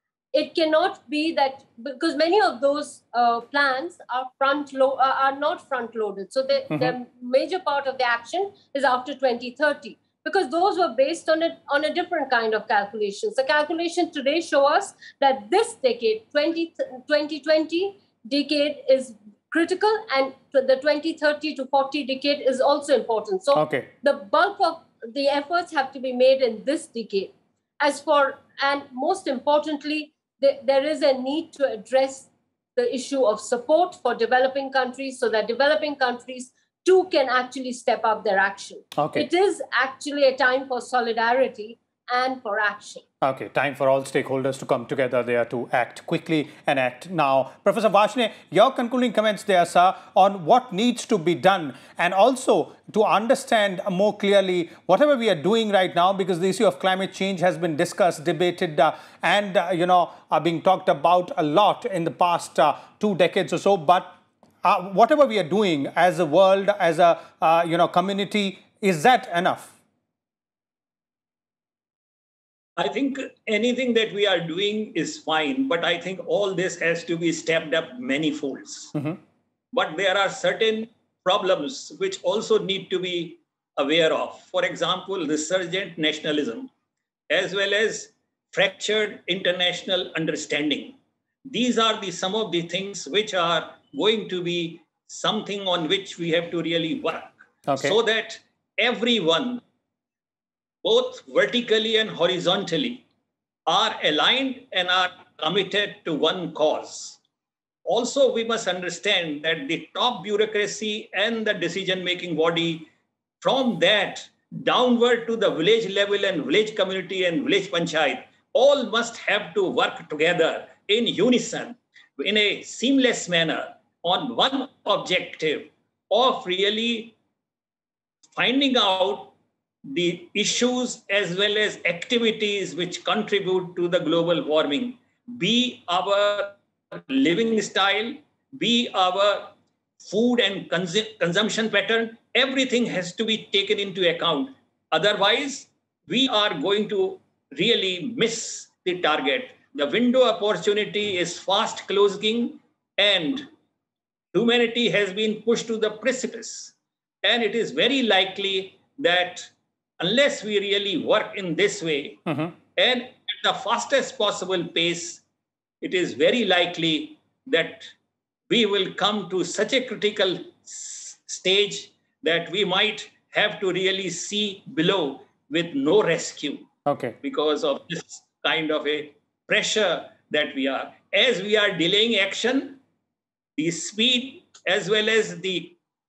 it cannot be that because many of those uh, plans are front lo- uh, are not front loaded so the, mm-hmm. the major part of the action is after 2030 because those were based on a, on a different kind of calculations the calculations today show us that this decade 20, 2020 decade is critical and the 2030 to 40 decade is also important so okay. the bulk of the efforts have to be made in this decade as for and most importantly there is a need to address the issue of support for developing countries so that developing countries too can actually step up their action. Okay. It is actually a time for solidarity and for action. Okay, time for all stakeholders to come together there to act quickly and act now. Professor Varshney, your concluding comments there, sir, on what needs to be done and also to understand more clearly whatever we are doing right now because the issue of climate change has been discussed, debated uh, and, uh, you know, are being talked about a lot in the past uh, two decades or so. But uh, whatever we are doing as a world, as a, uh, you know, community, is that enough? I think anything that we are doing is fine, but I think all this has to be stepped up many folds. Mm-hmm. But there are certain problems which also need to be aware of. For example, resurgent nationalism, as well as fractured international understanding. These are the some of the things which are going to be something on which we have to really work, okay. so that everyone both vertically and horizontally, are aligned and are committed to one cause. Also, we must understand that the top bureaucracy and the decision making body, from that downward to the village level and village community and village panchayat, all must have to work together in unison, in a seamless manner, on one objective of really finding out the issues as well as activities which contribute to the global warming, be our living style, be our food and cons- consumption pattern, everything has to be taken into account. Otherwise, we are going to really miss the target. The window opportunity is fast closing, and humanity has been pushed to the precipice. And it is very likely that unless we really work in this way mm-hmm. and at the fastest possible pace, it is very likely that we will come to such a critical s- stage that we might have to really see below with no rescue. Okay. Because of this kind of a pressure that we are. As we are delaying action, the speed as well as the